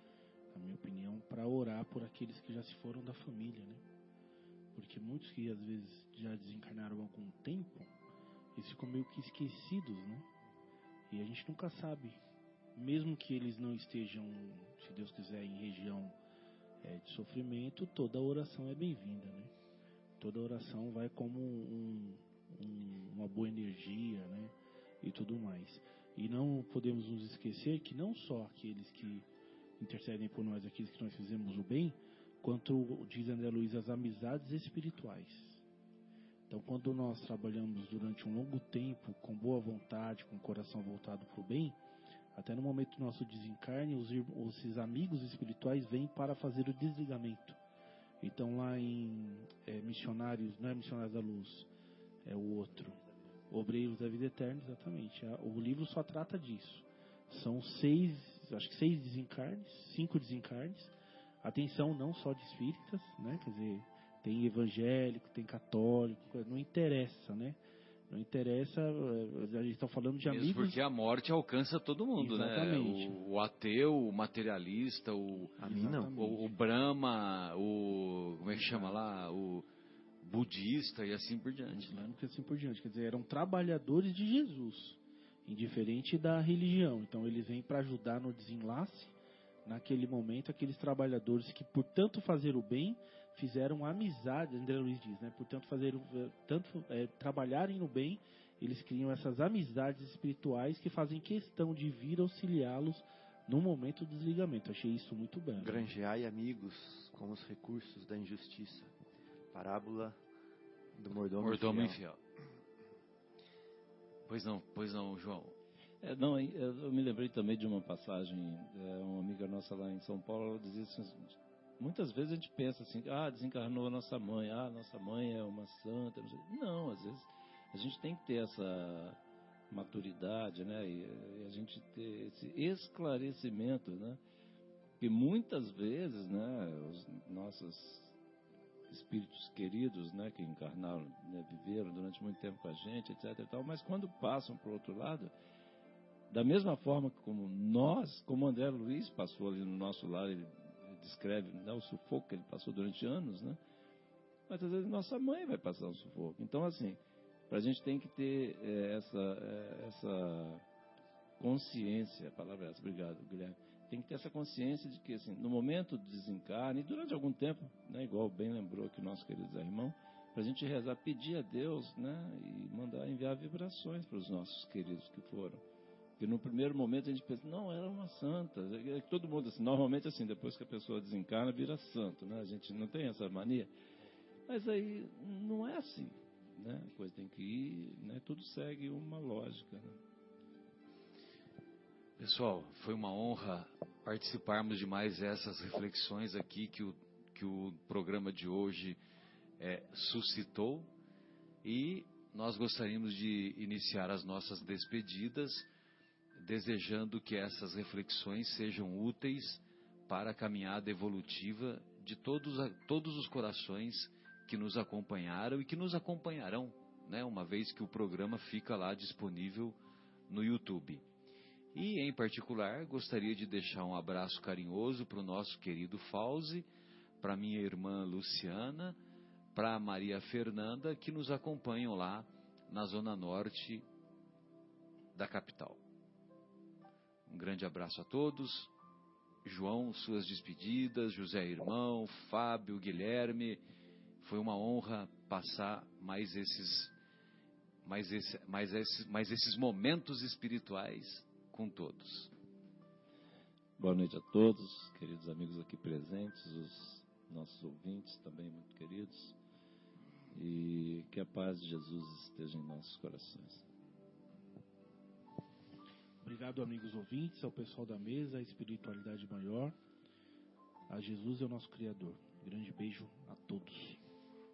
na minha opinião, para orar por aqueles que já se foram da família, né? Porque muitos que às vezes já desencarnaram há algum tempo, eles ficam meio que esquecidos, né? E a gente nunca sabe, mesmo que eles não estejam, se Deus quiser, em região é, de sofrimento, toda oração é bem-vinda, né? Toda oração vai como um, um, uma boa energia, né? E tudo mais. E não podemos nos esquecer que não só aqueles que intercedem por nós, aqueles que nós fizemos o bem, quanto diz André Luiz, as amizades espirituais. Então, quando nós trabalhamos durante um longo tempo, com boa vontade, com o coração voltado para o bem, até no momento do nosso desencarne, os, esses amigos espirituais vêm para fazer o desligamento. Então, lá em é, Missionários, não é Missionários da Luz, é o outro, Obreiros da Vida Eterna, exatamente. O livro só trata disso. São seis, acho que seis desencarnes, cinco desencarnes atenção não só de espíritas, né? Quer dizer, tem evangélico, tem católico, não interessa, né? Não interessa, eh, a gente está falando de Mesmo amigos. porque a morte alcança todo mundo, né? Exatamente. né? O, o, ateu, o materialista, o, a mim não. O, o Brahma, o. Como é que chama lá? O budista e assim por diante. Islâmico e assim por diante. Quer dizer, eram trabalhadores de Jesus, indiferente da religião. Então eles vêm para ajudar no desenlace naquele momento aqueles trabalhadores que por tanto fazer o bem fizeram amizade André Luiz diz né? Por tanto fazer tanto é, trabalharem no bem eles criam essas amizades espirituais que fazem questão de vir auxiliá-los no momento do desligamento. Achei isso muito bem granjeai amigos com os recursos da injustiça. Parábola do mordomo, mordomo infiel. infiel. Pois não pois não João é, não, eu me lembrei também de uma passagem, é, uma amiga nossa lá em São Paulo, ela dizia assim, muitas vezes a gente pensa assim, ah, desencarnou a nossa mãe, ah, nossa mãe é uma santa. Não, não às vezes a gente tem que ter essa maturidade, né, e, e a gente ter esse esclarecimento, né, que muitas vezes, né, os nossos espíritos queridos, né, que encarnaram, né, viveram durante muito tempo com a gente, etc. E tal, mas quando passam para o outro lado, da mesma forma como nós, como André Luiz passou ali no nosso lar, ele descreve né, o sufoco que ele passou durante anos, né? Mas às vezes nossa mãe vai passar o sufoco. Então, assim, a gente tem que ter é, essa, é, essa consciência, a palavra é essa, obrigado, Guilherme. Tem que ter essa consciência de que, assim, no momento do desencarne, e durante algum tempo, né, igual bem lembrou aqui o nosso querido Zé Irmão, para a gente rezar, pedir a Deus, né, e mandar enviar vibrações para os nossos queridos que foram. Porque no primeiro momento a gente pensa, não, era uma santa. É todo mundo, assim, normalmente assim, depois que a pessoa desencarna, vira santo, né? A gente não tem essa mania. Mas aí não é assim, né? A coisa tem que ir, né? Tudo segue uma lógica, né? Pessoal, foi uma honra participarmos de mais essas reflexões aqui que o, que o programa de hoje é, suscitou. E nós gostaríamos de iniciar as nossas despedidas desejando que essas reflexões sejam úteis para a caminhada evolutiva de todos, todos os corações que nos acompanharam e que nos acompanharão, né, uma vez que o programa fica lá disponível no YouTube. E, em particular, gostaria de deixar um abraço carinhoso para o nosso querido Fauzi, para minha irmã Luciana, para Maria Fernanda, que nos acompanham lá na zona norte da capital. Um grande abraço a todos. João, suas despedidas, José Irmão, Fábio, Guilherme. Foi uma honra passar mais esses, mais, esse, mais, esses, mais esses momentos espirituais com todos. Boa noite a todos, queridos amigos aqui presentes, os nossos ouvintes também muito queridos. E que a paz de Jesus esteja em nossos corações. Obrigado, amigos ouvintes, ao pessoal da mesa, à espiritualidade maior. A Jesus é o nosso Criador. Grande beijo a todos.